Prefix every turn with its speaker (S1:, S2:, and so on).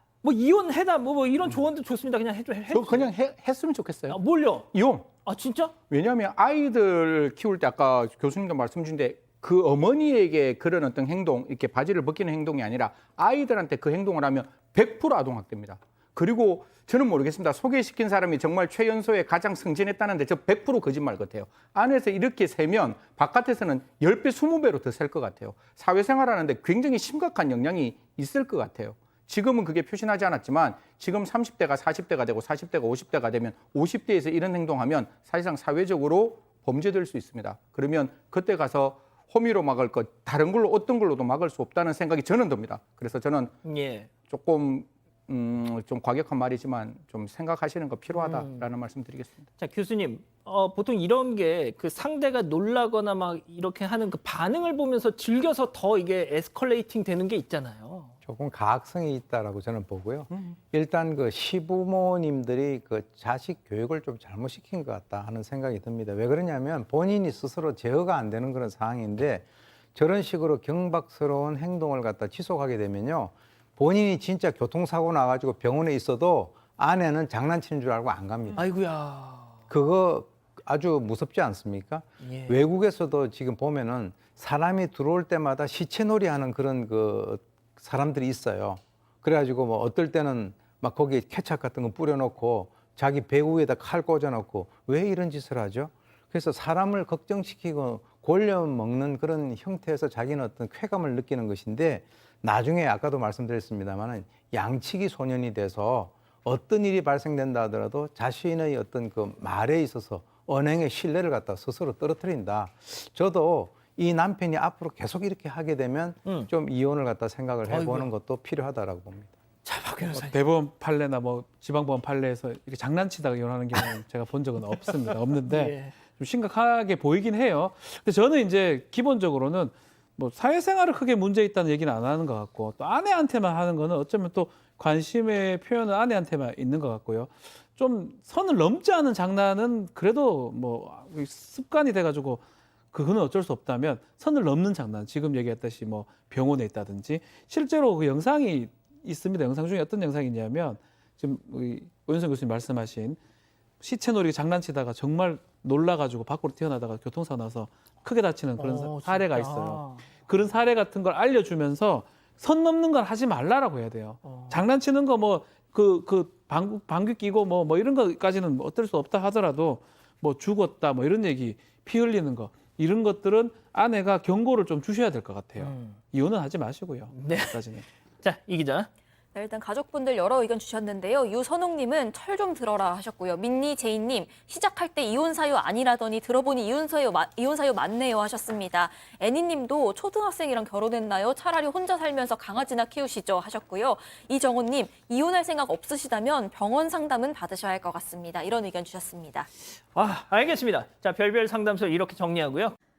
S1: 뭐 이혼 해다 뭐, 뭐 이런 조언도 좋습니다. 그냥 해줘 해.
S2: 저 그냥 해- 했으면 좋겠어요.
S1: 아, 뭘요?
S2: 이혼.
S1: 아 진짜?
S2: 왜냐하면 아이들 키울 때 아까 교수님도 말씀 주신데 그 어머니에게 그런 어떤 행동, 이렇게 바지를 벗기는 행동이 아니라 아이들한테 그 행동을 하면 100% 아동학대입니다. 그리고 저는 모르겠습니다. 소개시킨 사람이 정말 최연소에 가장 승진했다는데 저 100% 거짓말 같아요. 안에서 이렇게 세면 바깥에서는 10배, 20배로 더 셀 것 같아요. 사회생활 하는데 굉장히 심각한 영향이 있을 것 같아요. 지금은 그게 표시나지 않았지만 지금 30대가 40대가 되고 40대가 50대가 되면 50대에서 이런 행동하면 사실상 사회적으로 범죄될 수 있습니다. 그러면 그때 가서 호미로 막을 것 다른 걸로 어떤 걸로도 막을 수 없다는 생각이 저는 듭니다. 그래서 저는
S1: 예.
S2: 조금 음, 좀 과격한 말이지만 좀 생각하시는 거 필요하다라는 말씀 드리겠습니다.
S1: 자 교수님 어, 보통 이런 게 그 상대가 놀라거나 막 이렇게 하는 그 반응을 보면서 즐겨서 더 이게 에스컬레이팅 되는 게 있잖아요.
S3: 조금 가학성이 있다라고 저는 보고요. 일단 그 시부모님들이 그 자식 교육을 좀 잘못 시킨 것 같다 하는 생각이 듭니다. 왜 그러냐면 본인이 스스로 제어가 안 되는 그런 상황인데 저런 식으로 경박스러운 행동을 갖다 지속하게 되면요. 본인이 진짜 교통사고 나가지고 병원에 있어도 아내는 장난치는 줄 알고 안 갑니다.
S1: 아이고야.
S3: 그거 아주 무섭지 않습니까?
S1: 예.
S3: 외국에서도 지금 보면은 사람이 들어올 때마다 시체놀이 하는 그런 그 사람들이 있어요. 그래가지고 뭐 어떨 때는 막 거기에 케찹 같은 거 뿌려놓고 자기 배우 에다 칼 꽂아놓고 왜 이런 짓을 하죠? 그래서 사람을 걱정시키고 골려 먹는 그런 형태에서 자기는 어떤 쾌감을 느끼는 것인데 나중에 아까도 말씀드렸습니다만은 양치기 소년이 돼서 어떤 일이 발생된다 하더라도 자신의 어떤 그 말에 있어서 언행의 신뢰를 갖다 스스로 떨어뜨린다. 저도 이 남편이 앞으로 계속 이렇게 하게 되면
S1: 음.
S3: 좀 이혼을 갖다 생각을 해보는
S1: 아이고야.
S3: 것도 필요하다라고 봅니다.
S1: 자,
S4: 박뭐
S1: 변호사님.
S4: 대법원 판례나 뭐 지방법원 판례에서 이렇게 장난치다가 이혼하는 경우는 제가 본 적은 없습니다. 없는데
S1: 예.
S4: 좀 심각하게 보이긴 해요. 근데 저는 이제 기본적으로는 뭐 사회생활을 크게 문제 있다는 얘기는 안 하는 것 같고 또 아내한테만 하는 거는 어쩌면 또 관심의 표현은 아내한테만 있는 것 같고요. 좀 선을 넘지 않은 장난은 그래도 뭐 습관이 돼가지고 그거는 어쩔 수 없다면 선을 넘는 장난 지금 얘기했듯이 뭐 병원에 있다든지 실제로 그 영상이 있습니다. 영상 중에 어떤 영상이 있냐면 지금 우리 오윤선 교수님 말씀하신 시체놀이 장난치다가 정말 놀라가지고 밖으로 튀어나다가 교통사고 나서 크게 다치는 그런
S1: 어,
S4: 사례가. 있어요. 그런 사례 같은 걸 알려주면서 선 넘는 걸 하지 말라라고 해야 돼요.
S1: 어.
S4: 장난치는 거 뭐 그그 방귀 방귀 끼고 뭐뭐 이런 거까지는 뭐 어떨 수 없다 하더라도 뭐 죽었다 뭐 이런 얘기 피 흘리는 거 이런 것들은 아내가 경고를 좀 주셔야 될 것 같아요.
S1: 음.
S4: 이혼은 하지 마시고요.
S1: 네.
S4: 까지는
S1: 자, 이 기자.
S5: 네, 일단 가족분들 여러 의견 주셨는데요. 유선홍님은 철 좀 들어라 하셨고요. 민니 제이님 시작할 때 이혼 사유 아니라더니 들어보니 이혼 사유 마- 이혼 사유 맞네요 하셨습니다. 애니님도 초등학생이랑 결혼했나요? 차라리 혼자 살면서 강아지나 키우시죠 하셨고요. 이정호님 이혼할 생각 없으시다면 병원 상담은 받으셔야 할 것 같습니다. 이런 의견 주셨습니다.
S1: 아, 알겠습니다. 자, 별별 상담소 이렇게 정리하고요.